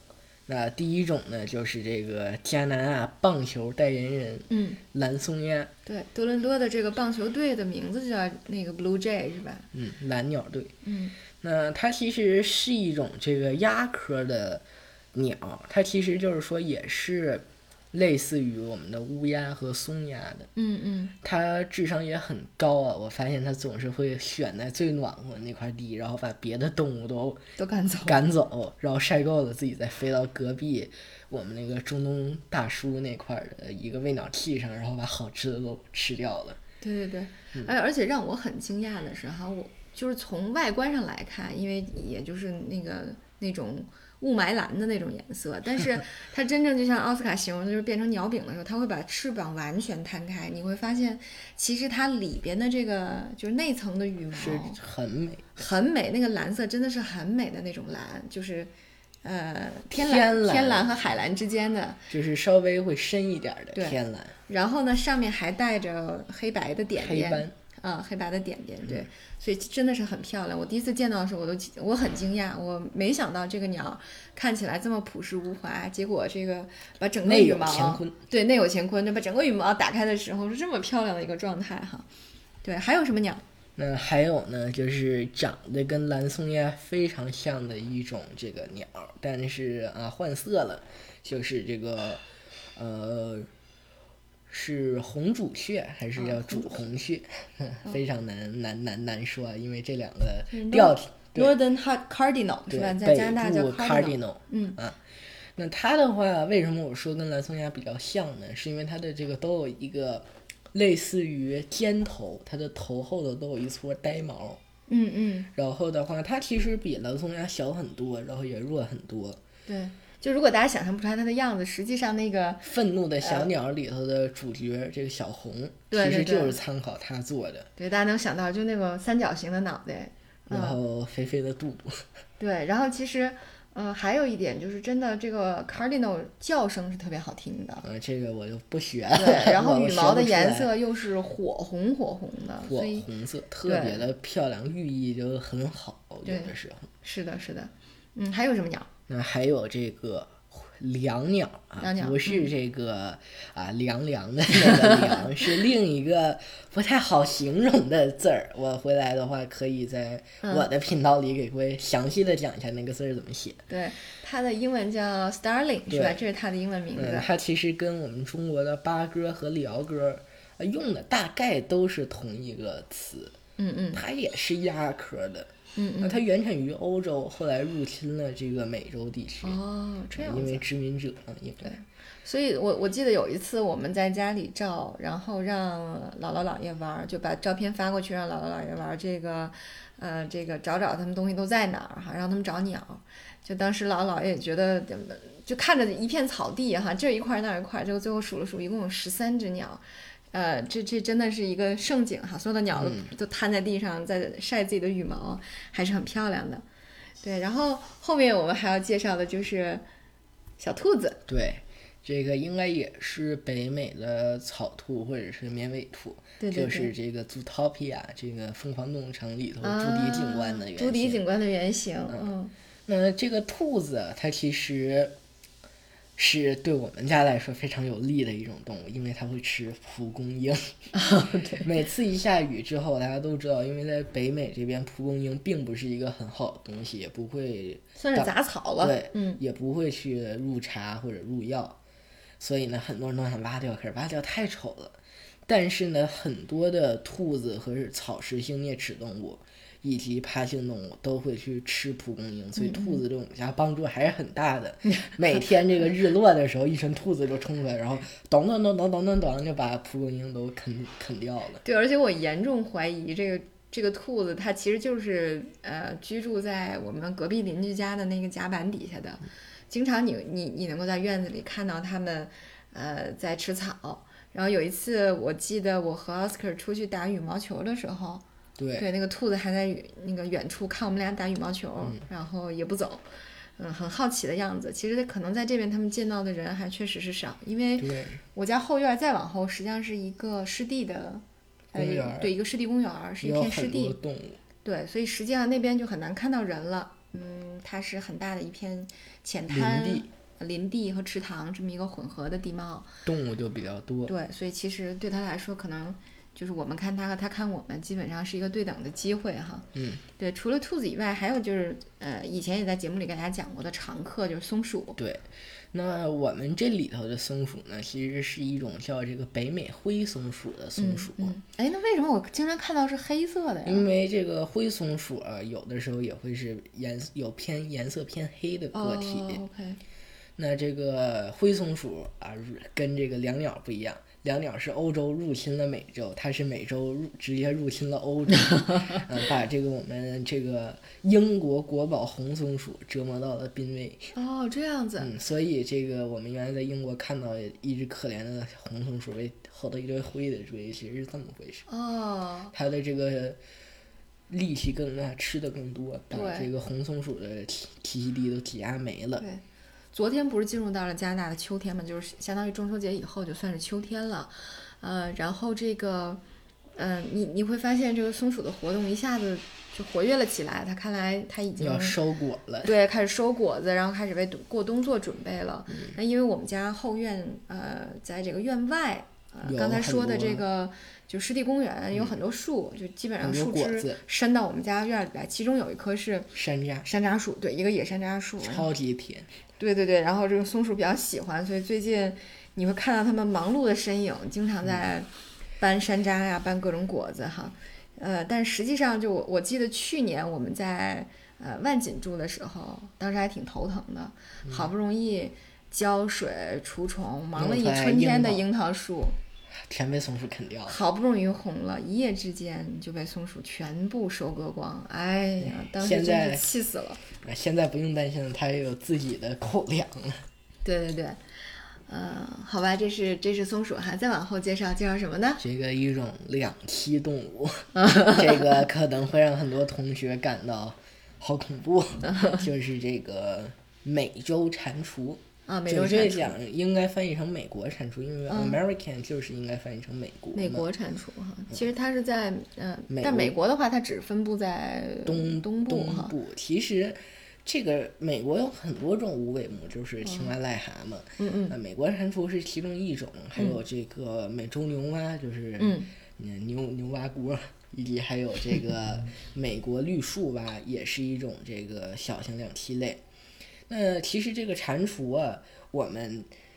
那第一种呢，就是这个加拿大棒球代言人嗯，蓝松鸦，对，多伦多的这个棒球队的名字就叫那个 Blue Jay 是吧？嗯，蓝鸟队。嗯那它其实是一种这个鸦科的鸟，它其实就是说也是类似于我们的乌鸦和松鸦的。嗯嗯，它智商也很高啊，我发现它总是会选在最暖和那块地，然后把别的动物都都赶走。赶走，然后晒够了自己再飞到隔壁我们那个中东大叔那块儿的一个喂鸟器上，然后把好吃的都吃掉了。对对对，嗯而而且让我很惊讶的是哈，我就是从外观上来看，因为也就是那个那种雾霾蓝的那种颜色，但 是它真正就像奥斯卡形容的，就是变成鸟饼的时候，它会把翅膀完全摊开，你会发现其实它里边的这个就是内层的羽毛是很美，很美，那个蓝色真的是很美的那种蓝，就是。呃，天天蓝天蓝和海蓝之间的，就是稍微会深一点儿的对天蓝然后呢，上面还带着黑白的点黑点，斑。嗯啊，黑白的点点，对，所以真的是很漂亮。我第一次见到的时候，我都我很惊讶，我没想到这个鸟看起来这么朴实无华，结果这个把整个内羽有乾毛，坤，对，内有乾坤，对，把整个羽毛打开的时候是这么漂亮的一个状态哈。对，还有什么鸟？那还有呢，就是长得跟蓝松鸦非常像的一种这个鸟，但是啊换色了，就是这个，呃，是红主雀还啊是叫主红雀？ 非常难难难难说，啊，因为这两个嗯调对 Northern Har- Cardinal 是对吧？在北加拿大叫部 Cardinal。 cardinal 嗯啊。那它的话，为什么我说跟蓝松鸦比较像呢？是因为它的这个都有一个类似于尖头，它的头后头都有一撮呆毛。嗯嗯，然后的话，它其实比蓝松鸦小很多，然后也弱很多。对。就如果大家想象不出来它的样子，实际上那个愤怒的小鸟里头的主角这个小红，呃对其实对对就是参考它做的。对大家能想到，就那种三角形的脑袋，嗯然后肥肥的肚肚，对，然后其实，呃，还有一点就是，真的这个 cardinal 叫声是特别好听的，嗯，这个我就不学了。对， 然我后我羽学毛不的出颜来色又是火红火红的，火所以红色，特对别的漂亮，寓意就很好，有对的时候。是的，是的，嗯，还有什么鸟？那还有这个凉鸟啊，椋鸟嗯不是这个、啊凉凉的那 个凉，是另一个不太好形容的字儿。我回来的话，可以在嗯我的频道里给各位详细的讲一下那个字儿怎么写。对，它的英文叫 starling 是吧？对这是它的英文名嗯字，。它其实跟我们中国的八哥和鹩哥。呃用的大概都是同一个词，嗯嗯它也是鸦科的，嗯那它原产于欧洲，后来入侵了这个美洲地区，嗯，哦，这样因子。为殖民者嘛，应该对所以我我记得有一次我们在家里照，然后让姥姥姥爷玩儿，就把照片发过去让姥姥姥爷玩儿这个，呃，这个找找他们东西都在哪儿哈，让他们找鸟。就当时姥姥姥爷也觉得，嗯就看着一片草地哈，这一块儿那一块儿，就最后数了数，一共有十三只鸟。呃，这这真的是一个盛景哈，所有的鸟嗯都都摊在地上，在晒自己的羽毛，还是很漂亮的。对，然后后面我们还要介绍的就是小兔子，对，这个应该也是北美的草兔或者是绵尾兔，对对对。就是这个 Zootopia 这个《疯狂动物城》里头朱迪警官的啊原型。朱迪警官的原型，嗯，那这个兔子啊它其实是对我们家来说非常有利的一种动物，因为它会吃蒲公英。啊 每次一下雨之后，大家都知道，因为在北美这边蒲公英并不是一个很好的东西，也不会算是杂草了，对，嗯，也不会去入茶或者入药，所以呢，很多人都想挖掉，可是挖掉太丑了。但是呢，很多的兔子和草食性啮齿动物以及爬行动物都会去吃蒲公英，嗯所以兔子对我们家帮助还是很大 的。每天这个日落的时候，一群兔子就冲出来，然后咚咚咚咚咚咚咚就把蒲公英都啃啃掉了。对，而且我严重怀疑这个这个兔子，它其实就是呃居住在我们隔壁邻居家的那个甲板底下的，嗯经常你你你能够在院子里看到它们，呃在吃草。然后有一次，我记得我和奥斯卡出去打羽毛球的时候，对，嗯对，那个兔子还在那个远处看我们俩打羽毛球，然后也不走。嗯，很好奇的样子。其实可能在这边他们见到的人还确实是少，因为对，我家后院再往后实际上是一个湿地的，呃公园儿，对，一个湿地公园儿，是一有片湿很地多，动物，对，所以实际上那边就很难看到人了。嗯，它是很大的一片浅滩、林地呃林地和池塘这么一个混合的地貌。动物就比较多。对，所以其实对他来说，可能就是我们看他和他看我们，基本上是一个对等的机会哈。嗯，对，除了兔子以外，还有就是呃，以前也在节目里给大家讲过的常客就是松鼠。对，那我们这里头的松鼠呢，其实是一种叫这个北美灰松鼠的松鼠，嗯，哎，那为什么我经常看到是黑色的呀？因为这个灰松鼠啊，有的时候也会是颜有偏颜色偏黑的个体。哦，OK，那这个灰松鼠啊，入跟这个椋鸟不一样，椋鸟是欧洲入侵了美洲，它是美洲入直接入侵了 欧洲，嗯，把这个我们这个英国国宝红松鼠折磨到了濒危。哦，这样子，嗯，所以这个我们原来在英国看到一只可怜的红松鼠被后头一堆灰的追，其实是这么回事。哦，它的这个力气更大，吃的更多，把对这个红松鼠的栖栖息地都挤压没了。对。昨天不是进入到了加拿大的秋天嘛，就是相当于中秋节以后就算是秋天了，呃，然后这个，呃，你你会发现这个松鼠的活动一下子就活跃了起来，它看来它已经要收果了，对，开始收果子，然后开始为过冬做准备了。嗯那因为我们家后院，呃，在这个院外，呃，有刚才很说的多嗯这个就湿地公园有很多树，就基本上很多树果枝子伸到我们家院里来，其中有一棵是山楂山楂树，对，一个野山楂树。超级甜，对对对，然后这个松鼠比较喜欢，所以最近你会看到它们忙碌的身影，经常嗯在搬山楂呀、搬各种果子哈。呃，但实际上就我我记得去年我们在呃万锦住的时候，当时还挺头疼的，嗯好不容易浇水除虫，忙了一弄出来春天的樱哦樱桃树，全被松鼠啃掉了。好不容易红了，一夜之间就被松鼠全部收割光，哎呀，当时现真在是气死了。啊，现在不用担心了，它也有自己的口粮了。对对对，呃，好吧，这是这是松鼠哈，再往后介绍介绍什么呢？这个一种两栖动物，啊 这个可能会让很多同学感到好恐 怖，就是这个美洲蟾蜍。啊，美洲准蟾确蜍，啊讲，应该翻译成美国蟾蜍，因为 American 就是应该翻译成美国嘛。美国蟾蜍哈，其实它是在呃嗯美，但国美国的话，它只分布在东东部东哈，部，其实这个美国有很多种无尾目，就是青蛙、癞蛤蟆。嗯嗯呃，美国蟾蜍是其中一种，还有这个美洲牛蛙，就是嗯嗯牛牛蛙锅，以及还有这 个美国绿树蛙，也是一种这个小型两栖类。那其实这个蟾蜍啊，我们